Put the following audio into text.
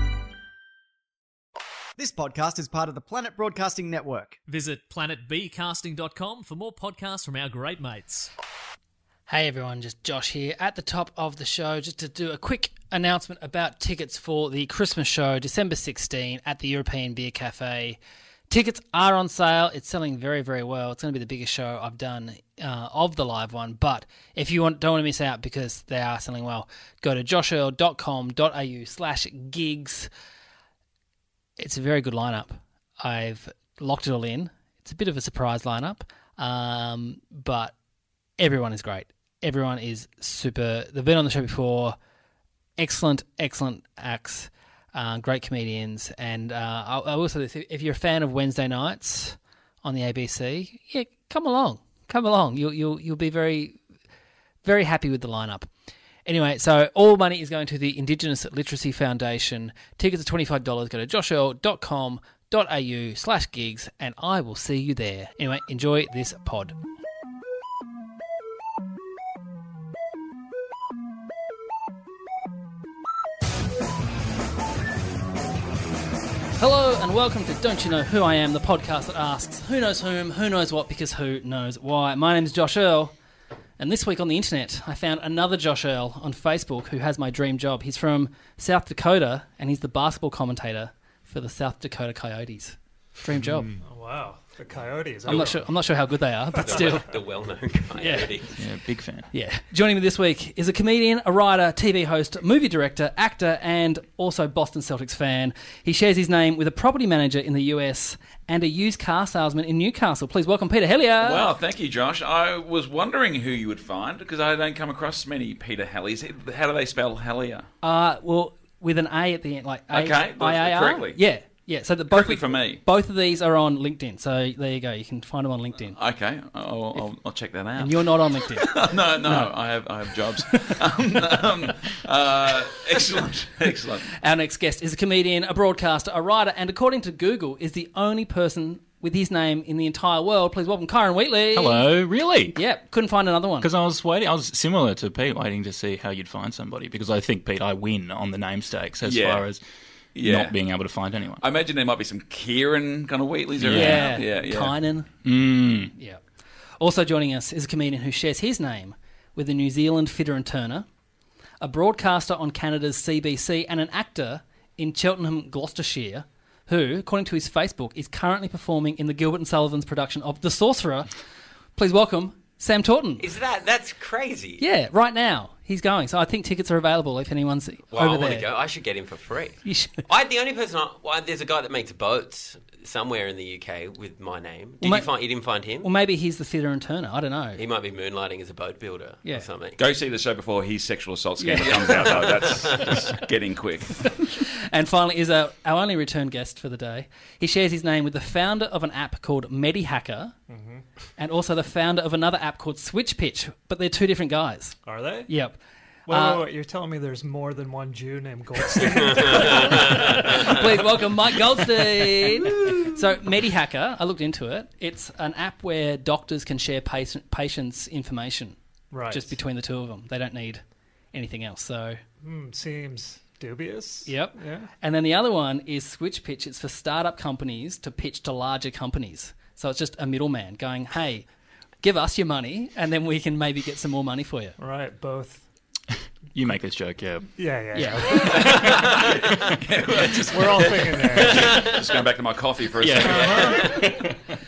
This podcast is part of the Planet Broadcasting Network. Visit planetbcasting.com for more podcasts from our great mates. Hey everyone, just Josh here at the top of the show, just to do a quick announcement about tickets for the Christmas show, December 16 at the European Beer Cafe. Tickets are on sale. It's selling very, very well. It's going to be the biggest show I've done uh, of the live one. But if you want, don't want to miss out because they are selling well, go to joshearl.com.au slash gigs. It's a very good lineup. I've locked it all in. It's a bit of a surprise lineup, um, but everyone is great. Everyone is super. They've been on the show before. Excellent, excellent acts. Uh, great comedians. And uh, I, I will say this: if if you're a fan of Wednesday nights on the ABC, yeah, come along, come along. You'll you'll you'll be very very happy with the lineup. Anyway, so all money is going to the Indigenous Literacy Foundation. Tickets are $25. Go to joshearl.com.au slash gigs and I will see you there. Anyway, enjoy this pod. Hello and welcome to Don't You Know Who I Am, the podcast that asks who knows whom, who knows what, because who knows why. My name's Josh Earl, and this week on the internet, I found another Josh Earl on Facebook who has my dream job. He's from South Dakota, and he's the basketball commentator for the South Dakota Coyotes. Dream job. Oh, wow. The Coyotes. I'm not sure. I'm not sure how good they are, but still. the well-known coyote. Yeah, big fan. Yeah. Joining me this week is a comedian, a writer, TV host, movie director, actor, and also Boston Celtics fan. He shares his name with a property manager in the US and a used car salesman in Newcastle. Please welcome Peter Hellier. Wow, thank you, Josh. I was wondering who you would find because I don't come across many Peter Hellies. How do they spell Hellier? Uh, well, with an A at the end, like A- Okay, that's IAR? correctly. Yeah. Yeah. So the both Correctly for me. Both of these are on LinkedIn. So there you go. You can find them on LinkedIn. Okay, I'll, I'll, I'll check that out. and you're not on LinkedIn. no, no, I have I have jobs. um, um, uh, excellent, excellent. Our next guest is a comedian, a broadcaster, a writer, and according to Google, is the only person with his name in the entire world. Please welcome Kyron Wheatley. Hello, really? Yep, couldn't find another one. Because I was waiting, I was similar to Pete, waiting to see how you'd find somebody. Because I think Pete, I win on the name stakes as Yeah. far as Yeah. not being able to find anyone. I imagine there might be some Kieran kind of Wheatleys around. Yeah, yeah, yeah. Kynan. Yeah. Also joining us is a comedian who shares his name with a New Zealand fitter and turner, a broadcaster on Canada's CBC, and an actor in Cheltenham, Gloucestershire, who, according to his Facebook, is currently performing in the Gilbert and Sullivan's production of The Sorcerer. Please welcome Sam Taunton. Is that that's crazy? Yeah, right now he's going. So I think tickets are available if anyone's Well, I over want there. to go. I should get him for free. You should. I the only person. I, well, there's a guy that makes boats somewhere in the UK with my name. Did Well, you ma- find? You didn't find him. Well, maybe he's the fitter and turner. I don't know. he might be moonlighting as a boat builder Yeah. or something. Go see the show before his sexual assault scandal comes out. Though. That's just getting quick. And finally, is our, our only return guest for the day. He shares his name with the founder of an app called MediHacker Mm-hmm. and also the founder of another app called Switch Pitch, but they're two different guys. Are they? Yep. Wait, Uh, wait, wait, you're telling me there's more than one Jew named Goldstein? Please welcome Mike Goldstein. so, MediHacker, I looked into it. It's an app where doctors can share patient, patients' information right. just between the two of them. They don't need anything else. So, Hmm, seems dubious. Yep. Yeah. And then the other one is switch pitch. It's for startup companies to pitch to larger companies. So it's just a middleman going, hey, give us your money and then we can maybe get some more money for you. Right. Both. you make this joke, yeah. Yeah. Yeah. Yeah. yeah. We're all thinking there. Just going back to my coffee for a Yeah. second.